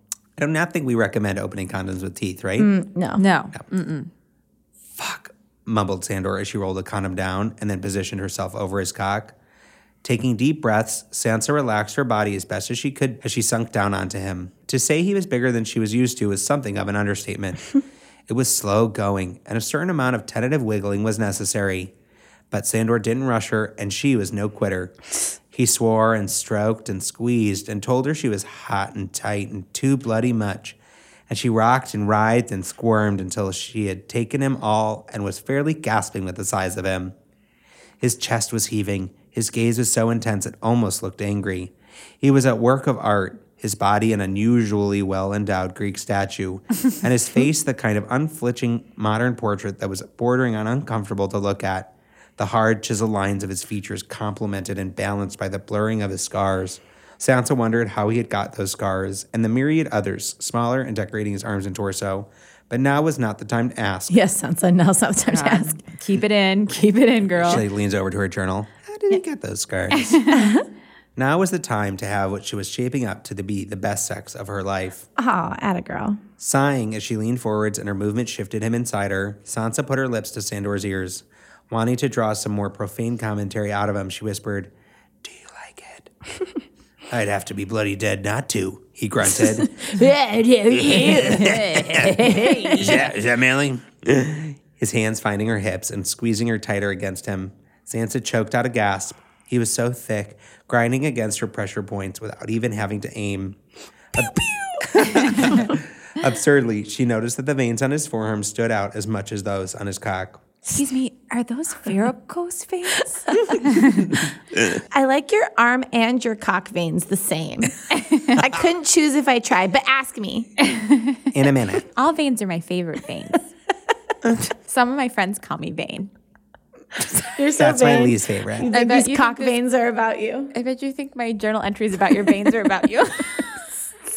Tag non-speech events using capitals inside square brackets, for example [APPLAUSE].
I do not think we recommend opening condoms with teeth, right? No. No. Fuck, mumbled Sandor as she rolled the condom down and then positioned herself over his cock. Taking deep breaths, Sansa relaxed her body as best as she could as she sunk down onto him. To say he was bigger than she was used to was something of an understatement. it was slow going, and a certain amount of tentative wiggling was necessary. But Sandor didn't rush her, and she was no quitter. He swore and stroked and squeezed and told her she was hot and tight and too bloody much. And she rocked and writhed and squirmed until she had taken him all and was fairly gasping with the size of him. His chest was heaving. His gaze was so intense it almost looked angry. He was a work of art, his body an unusually well endowed Greek statue, and his face the kind of unflinching modern portrait that was bordering on uncomfortable to look at. The hard chisel lines of his features complemented and balanced by the blurring of his scars. Sansa wondered how he had got those scars and the myriad others, smaller and decorating his arms and torso, But now was not the time to ask. Yes, Sansa, now's not the time to ask. Keep it in. [LAUGHS] Keep it in, girl. She leans over to her journal. How did you get those scars? now was the time to have what she was shaping up to the- be the best sex of her life. Aw, at a girl. Sighing as she leaned forwards and her movement shifted him inside her, Sansa put her lips to Sandor's ears. Wanting to draw some more profane commentary out of him, she whispered, Do you like it? I'd have to be bloody dead not to, he grunted. is, that, is that manly? [LAUGHS] His hands finding her hips and squeezing her tighter against him. Sansa choked out a gasp. He was so thick, grinding against her pressure points without even having to aim. [LAUGHS] Absurdly, she noticed that the veins on his forearm stood out as much as those on his cock. Excuse me. Are those varicose veins? I like your arm and your cock veins the same. [LAUGHS] I couldn't choose if I tried, but ask me. In [LAUGHS] a minute. [LAUGHS] All veins are my favorite [LAUGHS] veins. Some of my friends call me vain. You're so That's my least favorite. I bet, These you cock think this- veins are about you. I bet you think my journal entries about your veins are about you.